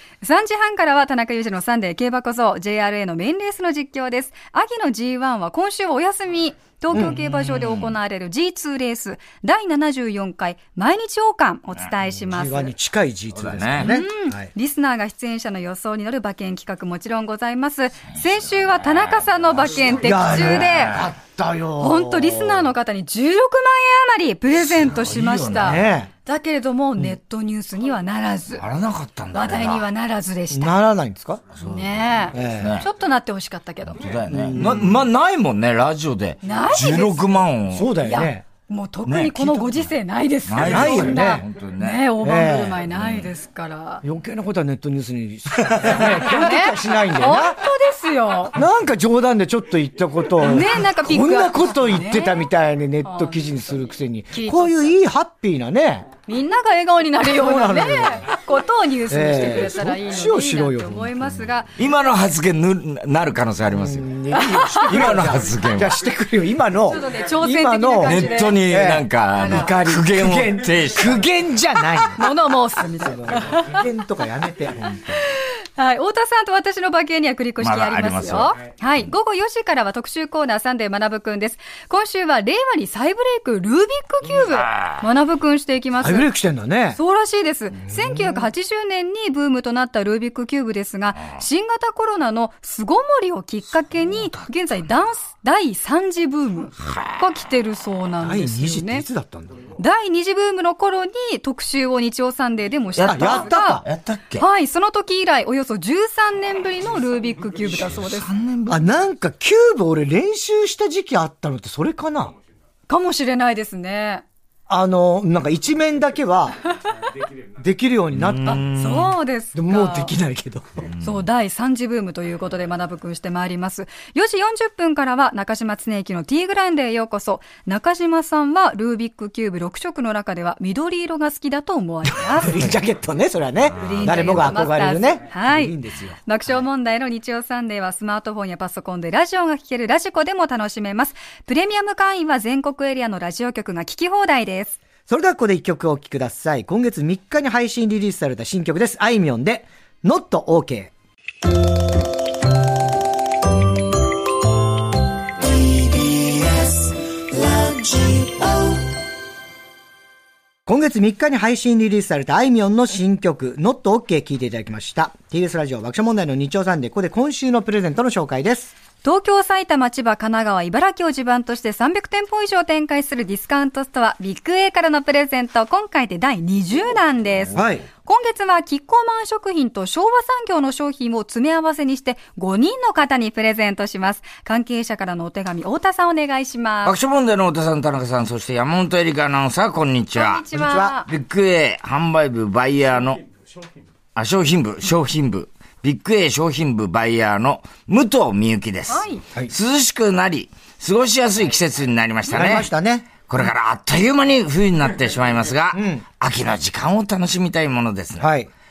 3時半からは田中裕二のサンデー競馬こそ JRA のメインレースの実況です。秋の G1 は今週お休み。東京競馬場で行われる G2 レース第74回毎日王冠お伝えします。 G1 に近い G2 ですからね。はいリスナーが出演者の予想に乗る馬券企画もちろんございます。先週は田中さんの馬券的中で、あったよ。本当リスナーの方に16万円余りプレゼントしました。すごいよねだけれども、ネットニュースにはならず、あらなかったんだ話題にはならずでした。ならないんですかねええねちょっとなってほしかったけど。だよね。な、ま、ないもんね、ラジオで。ないです16万を。そうだよいやね。もう特にこのご時世ないですからないよねそんな本当にねね、大盤振る舞いないですから。余計なことはネットニュースに、ね、 基本的にはしないんだよ本な。当ですよ。なんか冗談でちょっと言ったことを、ねなんかピックこんアなップこしたととかね言ってたみたいにネット記事にするくせに切り取っ、たこういういいハッピーなね、みんなが笑顔になるようなねそうなのよ、ことをニュースにしてくれたらいいのええにそっちをしろよなと思いますが、今の発言ぬ、なる可能性ありますよ。いいよしてくれよ今の発言じゃあは。してくれよ、今の。ちょっとね挑戦的な今の感ネじットになんか、あの怒り苦言を苦呈言して。苦言じゃない物申すみたいな。の。苦言とかやめて、 本はい。太田さんと私の馬券には繰り越してありますよ。まだあはい。午後4時からは特集コーナーサンデー学ぶくんです。今週は令和に再ブレイク、ルービックキューブ。学ぶくんしていきま当すハイ。ブレイクしてんだね。そうらしいです。1980年にブームとなったルービックキューブですが、新型コロナの巣ごもりをきっかけに、現在ダンス第3次ブームが来てるそうなん第で2す次よってねい。つだったんだろう第2次ブームの頃に特集を日曜サンデーでもしてたんですがやったかやったっけはい、その時以来、およそ13年ぶりのルービックキューブだそうです。 3年ぶりあ、なんかキューブ俺練習した時期あったのってそれかなかもしれないですね。あの、なんか一面だけ は、できるようになった。そうですでか。ももうできないけど。そう、第3次ブームということで学ぶくんしてまいります。4時40分からは中島恒之のティーグラウンドへようこそ。中島さんはルービックキューブ6色の中では緑色が好きだと思われま すグ。リー ンジャケットね、それは ねグリーン。誰もが憧れるジャケットマスターねズ。はい。いいんですよ。爆笑問題の日曜サンデーはスマートフォンやパソコンでラジオが聴けるラジコでも楽しめます。プレミアム会員は全国エリアのラジオ局が聴き放題です。それではここで一曲お聴きください。今月3日に配信リリースされた新曲です。あいみょんで、Not OK。今月3日に配信リリースされたあいみょんの新曲、Not OK 聴いていただきました。TBS ラジオ爆笑問題の日曜さんで、ここで今週のプレゼントの紹介です。東京、埼玉、千葉、神奈川、茨城を地盤として300店舗以上展開するディスカウントストア、ビッグ A からのプレゼント、今回で第20弾です。はい今月は、キッコーマン食品と昭和産業の商品を詰め合わせにして、5人の方にプレゼントします。関係者からのお手紙、太田さんお願いしま爆す。笑問題の太田さん、田中さん、そして山本エリカアナウンサー、こんにちは。こんにちは。ビッグ A 販売部バイヤーの、あ、商品部、商品部。ビッグ A 商品部バイヤーの武藤美幸です。はい涼しくなり、過ごしやすい季節になりましたね。なりましたね。これからあっという間に冬になってしまいますが、秋の時間を楽しみたいものですね。はい